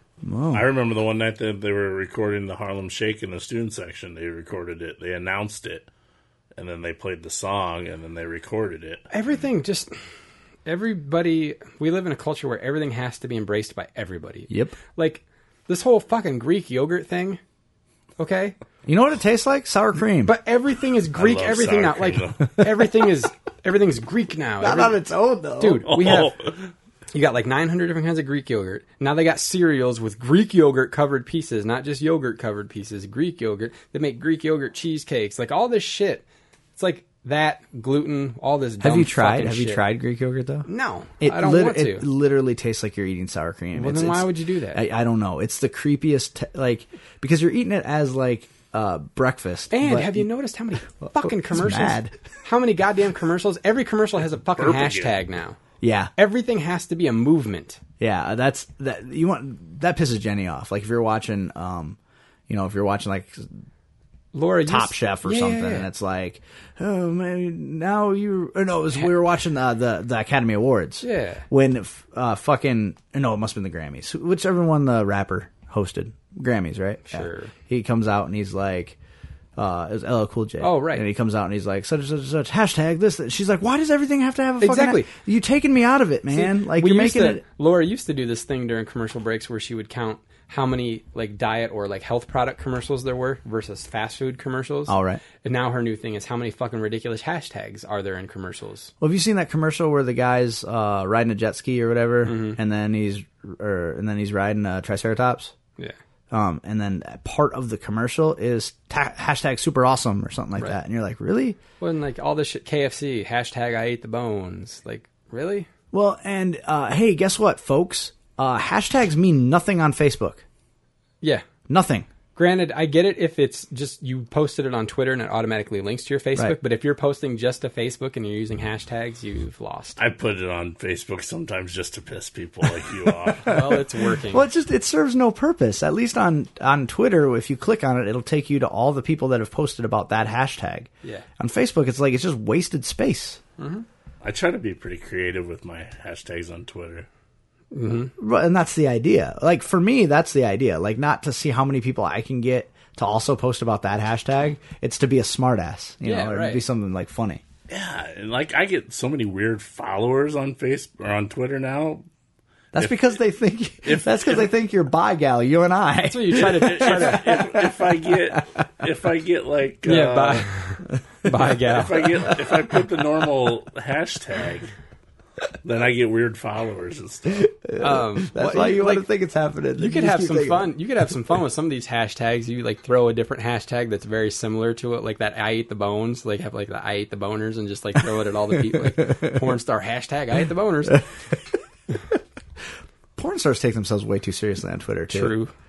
I remember the one night that they were recording the Harlem Shake in the student section. They recorded it. They announced it, and then they played the song, and then they recorded it. everything just. Everybody. We live in a culture where everything has to be embraced by everybody. Yep. Like this whole fucking Greek yogurt thing. Okay. You know what it tastes like? Sour cream, But everything is Greek. love Everything now, sour like cream, everything is everything's Greek now. not Every- on its own though, dude, we have Oh. you got like 900 different kinds of Greek yogurt. Now they got cereals with Greek yogurt covered pieces, not just yogurt covered pieces. Greek yogurt. They make Greek yogurt cheesecakes, like all this shit. It's like that gluten, all this. Have dumb you tried? fucking Have you shit. tried Greek yogurt though? No, It I don't lit- want to. It literally tastes like you're eating sour cream. Well, then why would you do that? I, I don't know. It's the creepiest, t- like, because you're eating it as like uh, breakfast. and but- have you noticed how many fucking it's commercials? mad. How many goddamn commercials? Every commercial has a fucking Burping hashtag it. now. Yeah, Everything has to be a movement. yeah. That's that. You want that pisses Jenny off. Like if you're watching, um, you know, if you're watching like Laura, you Top s- Chef or Yeah, yeah, something, yeah. and it's like, oh man, now you. Or no, it was we were watching the the, the Academy Awards. Yeah. When f- uh, fucking no, it must have been the Grammys. Whichever one the rapper hosted Grammys, right? Yeah. Sure. He comes out and he's like. Uh, it was LL Cool J. Oh, right. And he comes out and he's like, such and such and such, hashtag this. that. She's like, why does everything have to have a fucking Exactly. ha- you taking me out of it, man. like, we you're used making to, it. Laura used to do this thing during commercial breaks where she would count how many like diet or like health product commercials there were versus fast food commercials. All right. And now her new thing is how many fucking ridiculous hashtags are there in commercials? Well, have you seen that commercial where the guy's uh, riding a jet ski or whatever, and then he's or and then he's riding a triceratops? Yeah. Um, and then part of the commercial is ta- hashtag super awesome or something like that, and you're like, really? Well, and like all this shit, KFC hashtag I ate the bones. Like really? Well, and uh, hey, guess what, folks? Uh, hashtags mean nothing on Facebook. Yeah. Nothing. Granted, I get it if it's just you posted it on Twitter and it automatically links to your Facebook, Right. but if you're posting just to Facebook and you're using hashtags, you've lost. I put it on Facebook sometimes just to piss people like you off. Well, it's working. Well, it just it serves no purpose. At least on on Twitter, if you click on it, it'll take you to all the people that have posted about that hashtag. Yeah. On Facebook, it's like it's just wasted space. I try to be pretty creative with my hashtags on Twitter. But- and that's the idea. Like for me, that's the idea. Like not to see how many people I can get to also post about that hashtag. It's to be a smartass, you Yeah, know, or right. be something like funny. Yeah, and like I get so many weird followers on Facebook or on Twitter now. That's because they think that's because they think you're bi gal, you and I. so you try to, try to If, if I get, if I get like, yeah, uh, bye, bye, gal. if I get, if I put the normal hashtag, then I get weird followers and stuff. Um, That's what- why you like, want to think it's happening. You could have some fun. You could have some fun with some of these hashtags. You like throw a different hashtag that's very similar to it, like that "I ate the bones." Like have like the "I ate the boners" and just like throw it at all the people. Like porn star hashtag "I ate the boners." Porn stars take themselves way too seriously on Twitter too. True.